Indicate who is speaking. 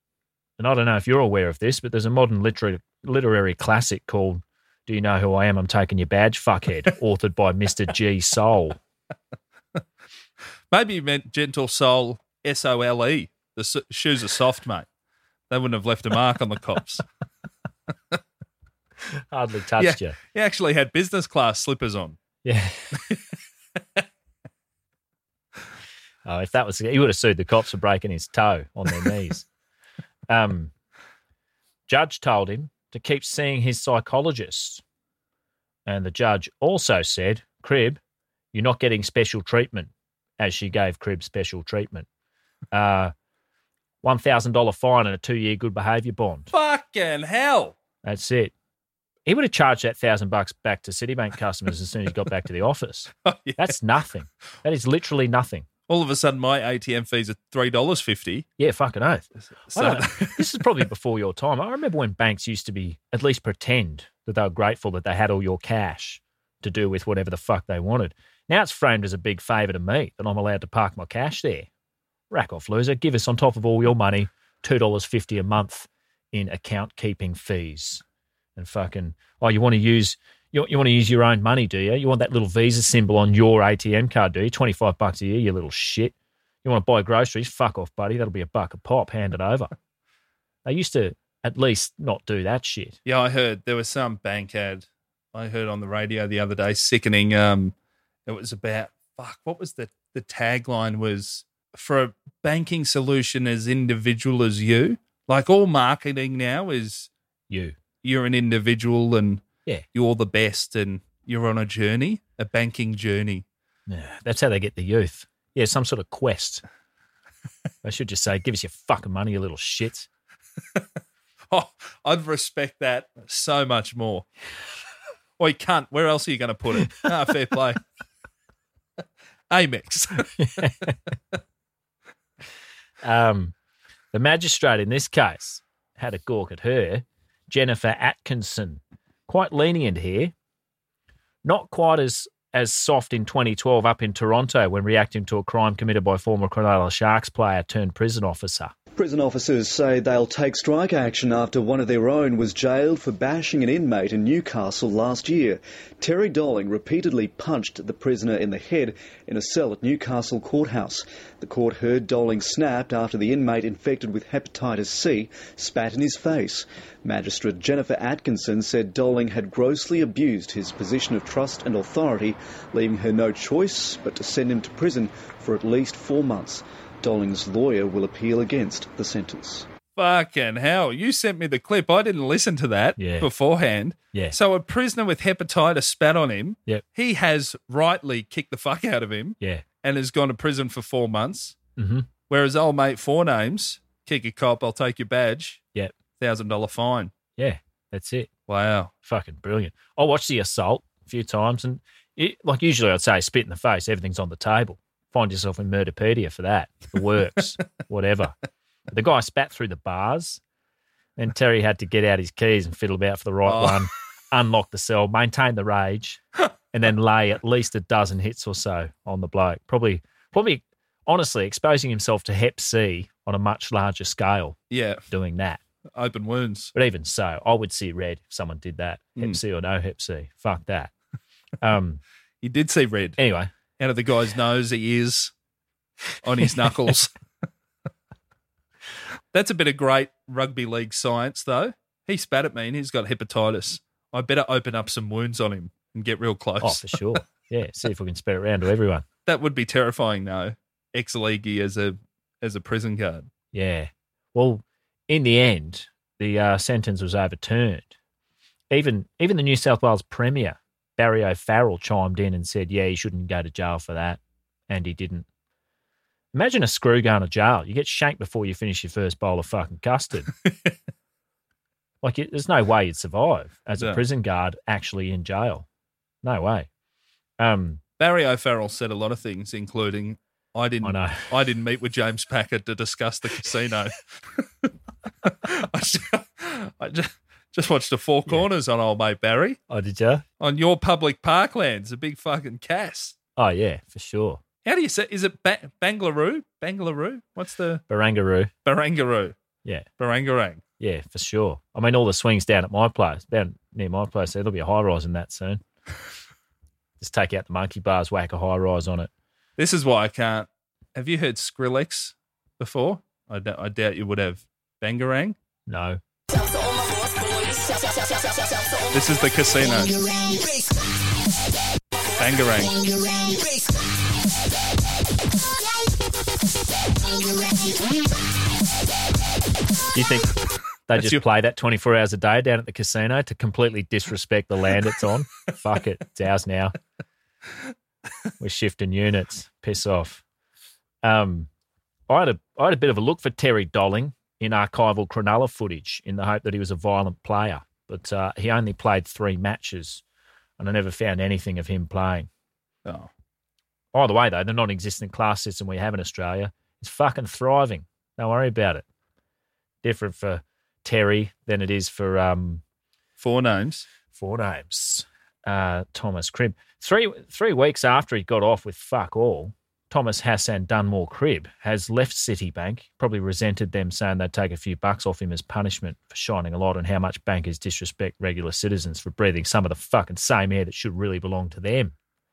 Speaker 1: And I don't know if you're aware of this, but there's a modern literary, literary classic called Do You Know Who I Am? I'm Taking Your Badge, Fuckhead, authored by Mr. G. Soul.
Speaker 2: Maybe you meant gentle soul, S O L E. The s- shoes are soft, mate. They wouldn't have left a mark on the cops.
Speaker 1: Hardly touched you.
Speaker 2: He actually had business class slippers on.
Speaker 1: Yeah. oh, if that was he would have sued the cops for breaking his toe on their knees. Um, judge told him to keep seeing his psychologist, and the judge also said, "Crib, you're not getting special treatment," as she gave Crib special treatment. Uh, one thousand dollar fine and a two year good behaviour bond.
Speaker 2: Fucking hell.
Speaker 1: That's it. He would have charged that thousand bucks back to Citibank customers as soon as he got back to the office.
Speaker 2: Oh, yeah.
Speaker 1: That's nothing. That is literally nothing.
Speaker 2: All of a sudden, my ATM fees are $3.50.
Speaker 1: Yeah, fucking oath. I
Speaker 2: So,
Speaker 1: don't know. this is probably before your time. I remember when banks used to be at least pretend that they were grateful that they had all your cash to do with whatever the fuck they wanted. Now it's framed as a big favour to me that I'm allowed to park my cash there. Rack off, loser. Give us on top of all your money two dollars fifty a month in account keeping fees. And fucking oh, you want to use you, you want to use your own money, do you? You want that little Visa symbol on your ATM card, do you? Twenty five bucks a year, you little shit. You want to buy groceries? Fuck off, buddy. That'll be a buck a pop. Hand it over. They used to at least not do that shit.
Speaker 2: yeah, I heard there was some bank ad I heard on the radio the other day, sickening. Um, It was about, fuck, what was the, the tagline was for a banking solution as individual as you? Like all marketing now is
Speaker 1: You.
Speaker 2: you're an individual and
Speaker 1: Yeah.
Speaker 2: you're the best and you're on a journey, a banking journey.
Speaker 1: Yeah, that's how they get the youth. Yeah, some sort of quest. I should just say, give us your fucking money, you little shits.
Speaker 2: Oh, I'd respect that so much more. Oi, cunt, where else are you going to put it? Ah, fair play. Amex.
Speaker 1: Um, the magistrate in this case had a gawk at her, Jennifer Atkinson. Quite lenient here. Not quite as as soft in 2012 up in Toronto when reacting to a crime committed by former Cronulla Sharks player turned prison officer.
Speaker 3: Prison officers say they'll take strike action after one of their own was jailed for bashing an inmate in Newcastle last year. Terry Dolling repeatedly punched the prisoner in the head in a cell at Newcastle Courthouse. The court heard Dolling snapped after the inmate infected with hepatitis C spat in his face. Magistrate Jennifer Atkinson said Dolling had grossly abused his position of trust and authority, leaving her no choice but to send him to prison for at least four months. Dolling's lawyer will appeal against the sentence.
Speaker 2: Fucking hell. You sent me the clip. I didn't listen to that
Speaker 1: Yeah.
Speaker 2: beforehand.
Speaker 1: Yeah.
Speaker 2: So a prisoner with hepatitis spat on him.
Speaker 1: Yep.
Speaker 2: He has rightly kicked the fuck out of him
Speaker 1: Yeah.
Speaker 2: and has gone to prison for four months.
Speaker 1: Mm-hmm.
Speaker 2: Whereas old mate four names, kick a cop, I'll take your badge,
Speaker 1: Yeah.
Speaker 2: thousand dollar fine.
Speaker 1: Yeah. That's it.
Speaker 2: Wow.
Speaker 1: Fucking brilliant. I watched the assault a few times and it, like usually I'd say spit in the face, everything's on the table. Find yourself in Murderpedia for that. The works, whatever. But the guy spat through the bars. Then Terry had to get out his keys and fiddle about for the right
Speaker 2: Oh.
Speaker 1: one, unlock the cell, maintain the rage, and then lay at least a dozen hits or so on the bloke. Probably, probably, honestly, exposing himself to Hep C on a much larger scale
Speaker 2: Yeah.
Speaker 1: doing that.
Speaker 2: Open wounds.
Speaker 1: But even so, I would see red if someone did that. Hep
Speaker 2: Mm.
Speaker 1: C or no Hep C. Fuck that. Um,
Speaker 2: He did see red
Speaker 1: anyway,
Speaker 2: out of the guy's nose, ears, on his knuckles. That's a bit of great rugby league science, though. He spat at me and he's got hepatitis. I better open up some wounds on him and get real close.
Speaker 1: oh, for sure. Yeah, see if we can spread it around to everyone.
Speaker 2: That would be terrifying, though. Ex leaguey as a as a prison guard.
Speaker 1: Yeah. Well, in the end, the uh, sentence was overturned. Even even the New South Wales Premier, Barry O'Farrell, chimed in and said, yeah, he shouldn't go to jail for that. And he didn't. Imagine a screw going to jail. You get shanked before you finish your first bowl of fucking custard. like, it, there's no way you'd survive as
Speaker 2: No.
Speaker 1: a prison guard actually in jail. No way. Um,
Speaker 2: Barry O'Farrell said a lot of things, including I
Speaker 1: I
Speaker 2: didn't
Speaker 1: know.
Speaker 2: I didn't meet with James Packer to discuss the casino. I, just, I ju- just watched the Four Corners on old mate Barry
Speaker 1: Oh, did you?
Speaker 2: on your public parklands. A big fucking cass.
Speaker 1: Oh, yeah, for sure.
Speaker 2: How do you say? Is it ba- Bangalore? Bangalore? What's the
Speaker 1: Barangaroo.
Speaker 2: Barangaroo?
Speaker 1: Yeah.
Speaker 2: Barangarang.
Speaker 1: Yeah, for sure. I mean, all the swings down at my place, down near my place, there'll be a high rise in that soon. Just take out the monkey bars, whack a high rise on it.
Speaker 2: This is why I can't. Have you heard Skrillex before? I, d- I doubt you would have. Bangarang.
Speaker 1: No.
Speaker 2: This is the casino. Bangarang.
Speaker 1: You think they
Speaker 2: That's
Speaker 1: just
Speaker 2: your-
Speaker 1: play that 24 hours a day down at the casino to completely disrespect the land it's on? Fuck it. It's ours now. We're shifting units. Piss off. Um, I had a I had a bit of a look for Terry Dolling in archival Cronulla footage in the hope that he was a violent player, but uh, he only played three matches, and I never found anything of him playing.
Speaker 2: Oh,
Speaker 1: By the way, though, the non-existent class system we have in Australia is fucking thriving. Don't worry about it. Different for Terry than it is for um,
Speaker 2: four names.
Speaker 1: four names. Uh, Thomas Cribb. Three three weeks after he got off with fuck all, Thomas Hassan Dunmore Cribb has left Citibank. Probably resented them saying they'd take a few bucks off him as punishment for shining a light on how much bankers disrespect regular citizens for breathing some of the fucking same air that should really belong to them.